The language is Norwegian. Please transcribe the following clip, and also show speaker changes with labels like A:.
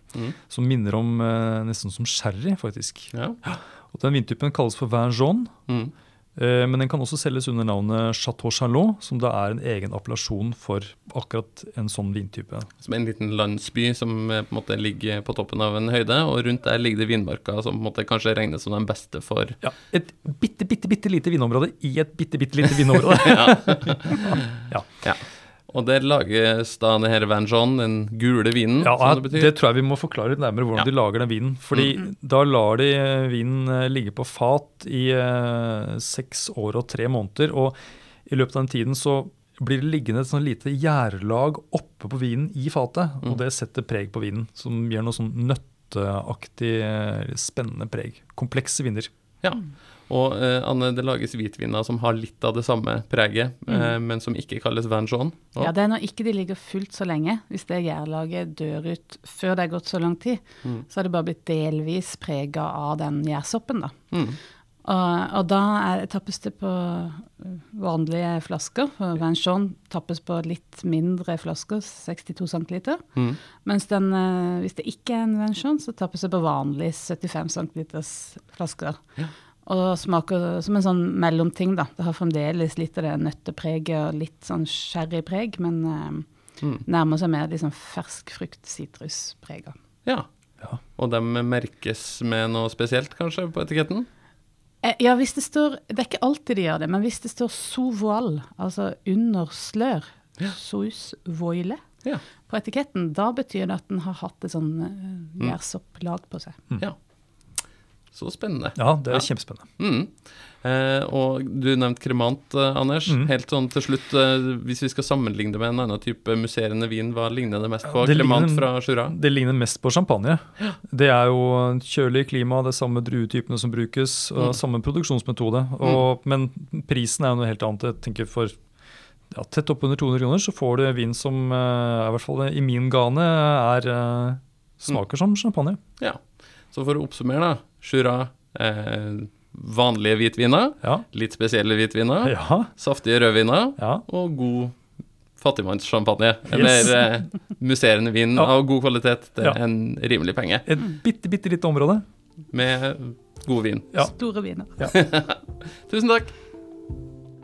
A: Mm.
B: Som minner om eh, nesten som sherry, faktisk.
A: Ja.
B: Og Den vintypen kalles for vin jaune.
A: Mm.
B: Eh, Men den kan også selges under navnet Chateau Chalot, som da er en egen appellasjon for akkurat en sånn vintype.
A: Som en liten landsby som eh, på en måte ligger på toppen av en høyde, og rundt der ligger det vinmarker som på en måte kanskje regnes som den beste for
B: Ja, Et bitte, bitte, bitte lite vinområde i et bitte, bitte lite vinområde.
A: Ja. Og der lages da det her Van John, den gule vinen,
B: Ja,
A: som det betyr.
B: det, tror jeg vi må forklare litt nærmere hvordan
A: Ja.
B: de lager den vinen. Fordi da lar de eh, vinen eh, ligge på fat i eh, seks år og tre måneder. Og i løpet av den tiden så blir det liggende et sånn lite gjærlag oppe på vinen i fatet.
A: Mm.
B: Og det setter preg på vinen, som gir noe sånn nøtteaktig, spennende preg. Komplekse viner.
A: Ja. Og eh, Anne, det lages hvitviner som har litt av det samme preget, eh, men som ikke kalles Van Jean. Og-
C: Ja, det er når ikke de ligger fullt så lenge. Hvis det gjærlaget dør ut før det er gått så lang tid,
A: Mm.
C: så har det bare blitt delvis prega av den gjærsoppen, da.
A: Mm.
C: Og, og da er, tappes det på vanlige flasker. For Vanchon tappes på litt mindre flasker, 62 cm.
A: Mm.
C: Mens den, eh, hvis det ikke er en Vanchon, så tappes det på vanlige 75 cm flasker.
A: Ja.
C: Og smaker som en sånn mellomting, da. Det har fremdeles litt av det nøttepreget og litt sånn sherrypreg, men eh,
A: Mm.
C: nærmer seg mer liksom fersk frukt, sitrusprega.
A: Ja.
B: Ja.
A: Og de merkes med noe spesielt, kanskje, på etiketten?
C: Eh, Ja, hvis det står Det er ikke alltid de gjør det, men hvis det står sovoal, altså under slør,
A: Ja.
C: sous voile,
A: Ja.
C: på etiketten, da betyr det at den har hatt et sånn
A: Mm.
C: uh, gjærsopplag på seg.
A: ja. Så spennende.
B: Ja, det er
A: Ja.
B: kjempespennende.
A: Mm. Eh, og du nevnte kremant, eh, Anders.
B: Mm.
A: Helt sånn til slutt, eh, hvis vi skal sammenligne det med en annen type musserende vin, hva ligner det mest på?
B: det
A: kremant
B: ligner-
A: fra Jura?
B: Det ligner mest på champagne. Det er jo kjølig klima, det er samme druetypene som brukes,
A: Mm.
B: samme produksjonsmetode. Og, Men prisen er jo noe helt annet. Jeg tenker for ja, tett oppunder 200 kroner så får du vin som eh, i hvert fall i min gane er eh, smaker som champagne.
A: Ja. Så for å oppsummere, da. Jura, eh, vanlige hvitviner,
B: Ja.
A: litt spesielle hvitviner,
B: Ja.
A: saftige rødviner
B: ja.
A: og god fattigmannssjampanje.
B: Yes.
A: Eller eh, musserende vin
B: Ja.
A: av god kvalitet til
B: Ja.
A: en rimelig penge.
B: Et bitte, bitte lite område.
A: Med god vin.
B: Ja.
C: Store viner.
A: Tusen takk.